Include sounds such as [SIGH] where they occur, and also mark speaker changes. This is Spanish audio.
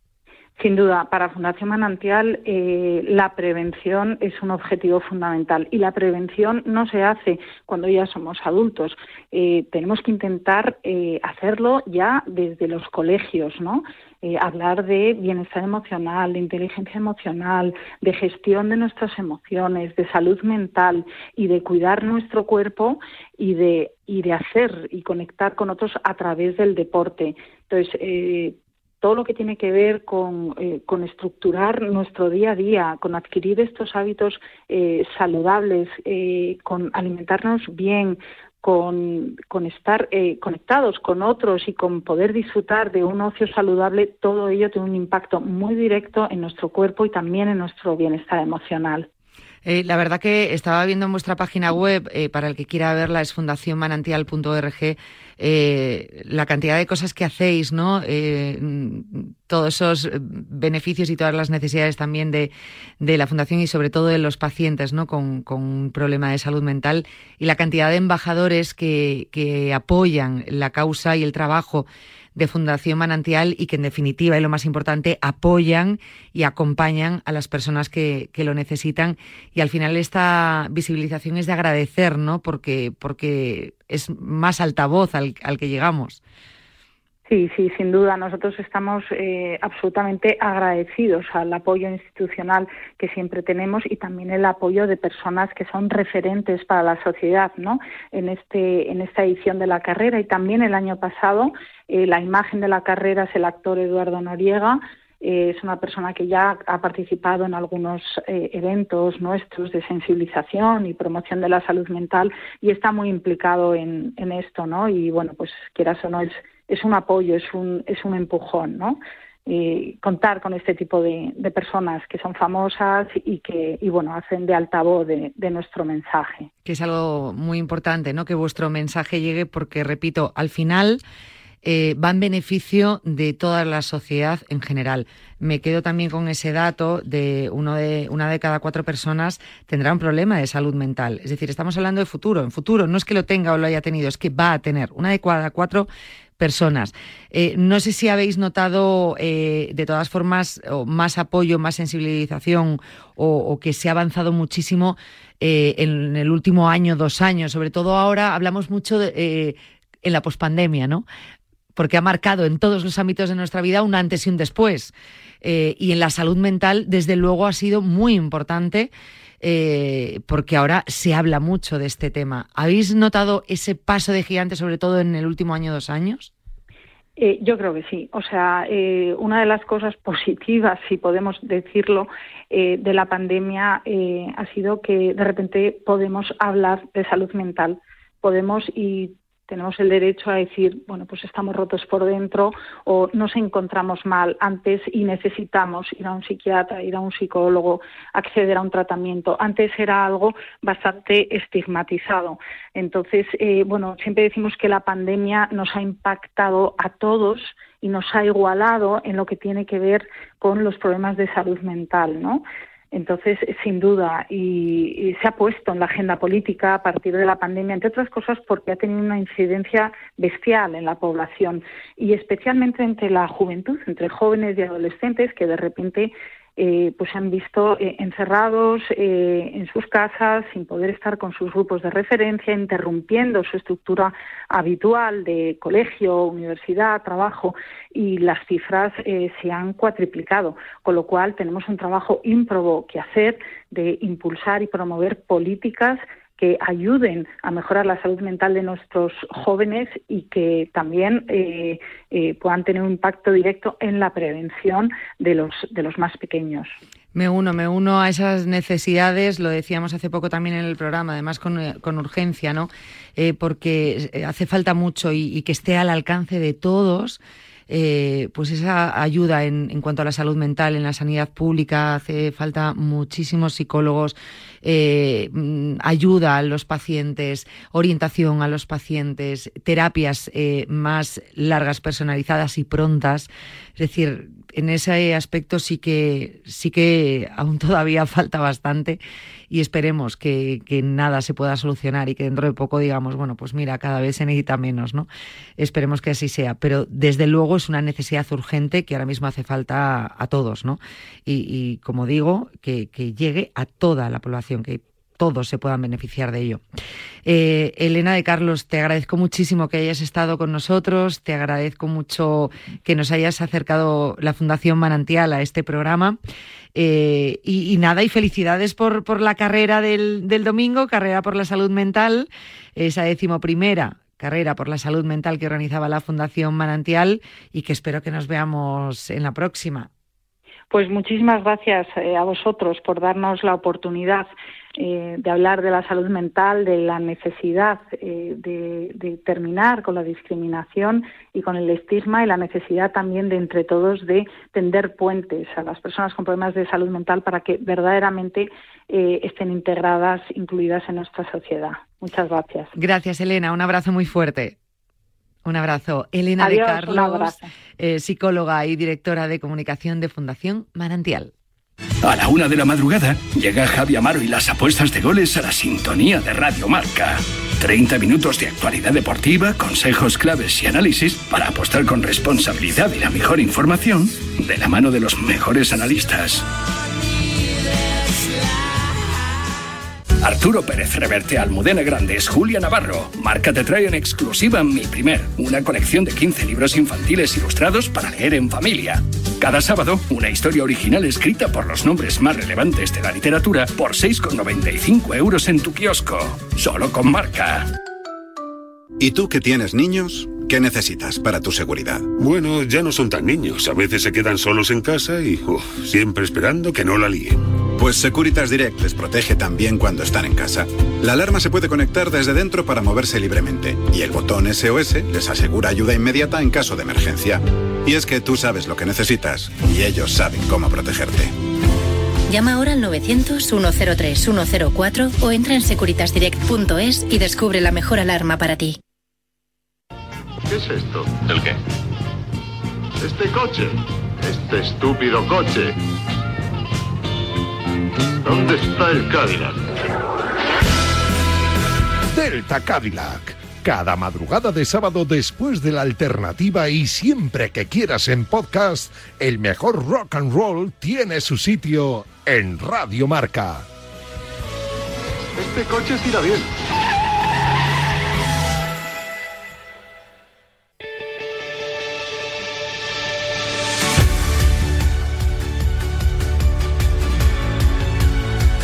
Speaker 1: Sin duda, para Fundación Manantial eh, la prevención es un objetivo fundamental y la prevención no se hace cuando ya somos adultos. Eh, tenemos que intentar eh, hacerlo ya desde los colegios, ¿no? hablar de bienestar emocional, de inteligencia emocional, de gestión de nuestras emociones, de salud mental y de cuidar nuestro cuerpo y de, y de hacer y conectar con otros a través del deporte. Entonces, todo lo que tiene que ver con, eh, con, estructurar nuestro día a día, con adquirir estos hábitos eh, saludables, eh, con alimentarnos bien, con, con estar conectados con otros y con poder disfrutar de un ocio saludable, todo ello tiene un impacto muy directo en nuestro cuerpo y también en nuestro bienestar emocional.
Speaker 2: Eh, la verdad que estaba viendo en vuestra página web, eh, para el que quiera verla, es fundacionmanantial.org, eh, la cantidad de cosas que hacéis, ¿no? todos esos beneficios y todas las necesidades también de, la Fundación y sobre todo de los pacientes, ¿no? Con, con, un problema de salud mental y la cantidad de embajadores que, que apoyan la causa y el trabajo de Fundación Manantial y que en definitiva y lo más importante apoyan y acompañan a las personas que, lo necesitan y al final esta visibilización es de agradecer, ¿no? Porque, porque es más altavoz al, al que llegamos.
Speaker 1: Sí, sí, sin duda. Nosotros estamos eh, absolutamente agradecidos al apoyo institucional que siempre tenemos y también el apoyo de personas que son referentes para la sociedad, ¿no? En este, en esta edición de la carrera y también el año pasado eh, la imagen de la carrera es el actor Eduardo Noriega. Eh, es una persona que ya ha participado en algunos eventos nuestros de sensibilización y promoción de la salud mental y está muy implicado en, en esto, ¿no? Y bueno, pues quieras o no, es es un apoyo, es un, es un empujón, ¿no? contar con este tipo de, personas que son famosas y que y bueno hacen de altavoz de, nuestro mensaje.
Speaker 2: Que es algo muy importante, ¿no? Que vuestro mensaje llegue porque repito, al final eh, va en beneficio de toda la sociedad en general. Me quedo también con ese dato de uno de una de cada cuatro personas tendrá un problema de salud mental. Es decir, estamos hablando de futuro. En futuro no es que lo tenga o lo haya tenido, es que va a tener. Una de cada cuatro personas. Eh, no sé si habéis notado, eh, de todas formas, más apoyo, más sensibilización o, que se ha avanzado muchísimo en el último año, dos años. Sobre todo ahora hablamos mucho en la pospandemia, ¿no? Porque ha marcado en todos los ámbitos de nuestra vida un antes y un después. y en la salud mental, desde luego, ha sido muy importante. porque ahora se habla mucho de este tema. ¿Habéis notado ese paso de gigante, sobre todo en el último año, dos años?
Speaker 1: Eh, yo creo que sí. O sea, eh, una de las cosas [LAUGHS] positivas, si podemos decirlo, eh, de la pandemia ha sido que de repente podemos hablar de salud mental. Podemos y tenemos el derecho a decir, bueno, pues estamos rotos por dentro o nos encontramos mal antes y necesitamos ir a un psiquiatra, ir a un psicólogo, acceder a un tratamiento. Antes era algo bastante estigmatizado. Entonces, eh, bueno, siempre decimos que la pandemia nos ha impactado a todos y nos ha igualado en lo que tiene que ver con los problemas de salud mental, ¿no? Entonces, sin duda, y, se ha puesto en la agenda política a partir de la pandemia, entre otras cosas porque ha tenido una incidencia bestial en la población y especialmente entre la juventud, entre jóvenes y adolescentes que de repente eh, pues se han visto eh, encerrados eh, en sus casas sin poder estar con sus grupos de referencia, interrumpiendo su estructura habitual de colegio, universidad, trabajo y las cifras se han cuatriplicado, con lo cual tenemos un trabajo ímprobo que hacer de impulsar y promover políticas que ayuden a mejorar la salud mental de nuestros jóvenes y que también eh, eh, puedan tener un impacto directo en la prevención de los, de los más pequeños.
Speaker 2: Me uno, me uno a esas necesidades, lo decíamos hace poco también en el programa, además con, eh, urgencia, ¿no? porque hace falta mucho y que esté al alcance de todos eh, pues esa ayuda en, en, cuanto a la salud mental en la sanidad pública. Hace falta muchísimos psicólogos, eh, mm, ayuda a los pacientes, orientación a los pacientes, terapias eh, más largas, personalizadas y prontas. Es decir, en ese aspecto sí que, sí que aún todavía [LAUGHS] falta bastante y esperemos que, nada se pueda solucionar y que dentro de poco digamos, bueno, pues mira, cada vez se necesita menos, ¿no? Esperemos que así sea, pero desde luego es una necesidad urgente que ahora mismo hace falta a, todos, ¿no? Y, como digo, que, que llegue a toda la población, que todos se puedan beneficiar de ello. Eh, Elena de Carlos, te agradezco muchísimo que hayas estado con nosotros, te agradezco mucho que nos hayas acercado la Fundación Manantial a este programa. Eh, y, nada, y felicidades por, por la carrera del, del, domingo, carrera por la salud mental, esa decimoprimera carrera por la salud mental que organizaba la Fundación Manantial y que espero que nos veamos en la próxima.
Speaker 1: Pues muchísimas gracias eh, a vosotros por darnos la oportunidad eh, de hablar de la salud mental, de la necesidad eh, de, terminar con la discriminación y con el estigma y la necesidad también de entre todos de tender puentes a las personas con problemas de salud mental para que verdaderamente estén integradas, incluidas en nuestra sociedad. Muchas gracias.
Speaker 2: Gracias, Elena. Un abrazo muy fuerte. Un abrazo. Elena de Carlos, eh, psicóloga y directora de comunicación de Fundación Manantial.
Speaker 3: A la una de la madrugada llega Javi Amaro y las apuestas de goles a la sintonía de Radio Marca. 30 minutos de actualidad deportiva, consejos claves y análisis para apostar con responsabilidad y la mejor información de la mano de los mejores analistas. Arturo Pérez Reverte, Almudena Grandes, Julia Navarro. Marca te trae en exclusiva Mi Primer, una colección de 15 libros infantiles ilustrados para leer en familia. Cada sábado, una historia original escrita por los nombres más relevantes de la literatura por 6,95 euros en tu kiosco. Solo con Marca.
Speaker 4: ¿Y tú que tienes niños? ¿Qué necesitas para tu seguridad?
Speaker 5: Bueno, ya no son tan niños. A veces se quedan solos en casa y siempre esperando que no la líen.
Speaker 4: Pues Securitas Direct les protege también cuando están en casa. La alarma se puede conectar desde dentro para moverse libremente y el botón SOS les asegura ayuda inmediata en caso de emergencia. Y es que tú sabes lo que necesitas y ellos saben cómo protegerte.
Speaker 6: Llama ahora al 900-103-104 o entra en securitasdirect.es y descubre la mejor alarma para ti.
Speaker 7: ¿Qué es esto?
Speaker 8: ¿El qué?
Speaker 7: Este coche. Este estúpido coche. ¿Dónde está el Cadillac?
Speaker 9: Delta Cadillac. Cada madrugada de sábado después de la alternativa y siempre que quieras en podcast, el mejor rock and roll tiene su sitio en Radio Marca.
Speaker 7: Este coche irá bien.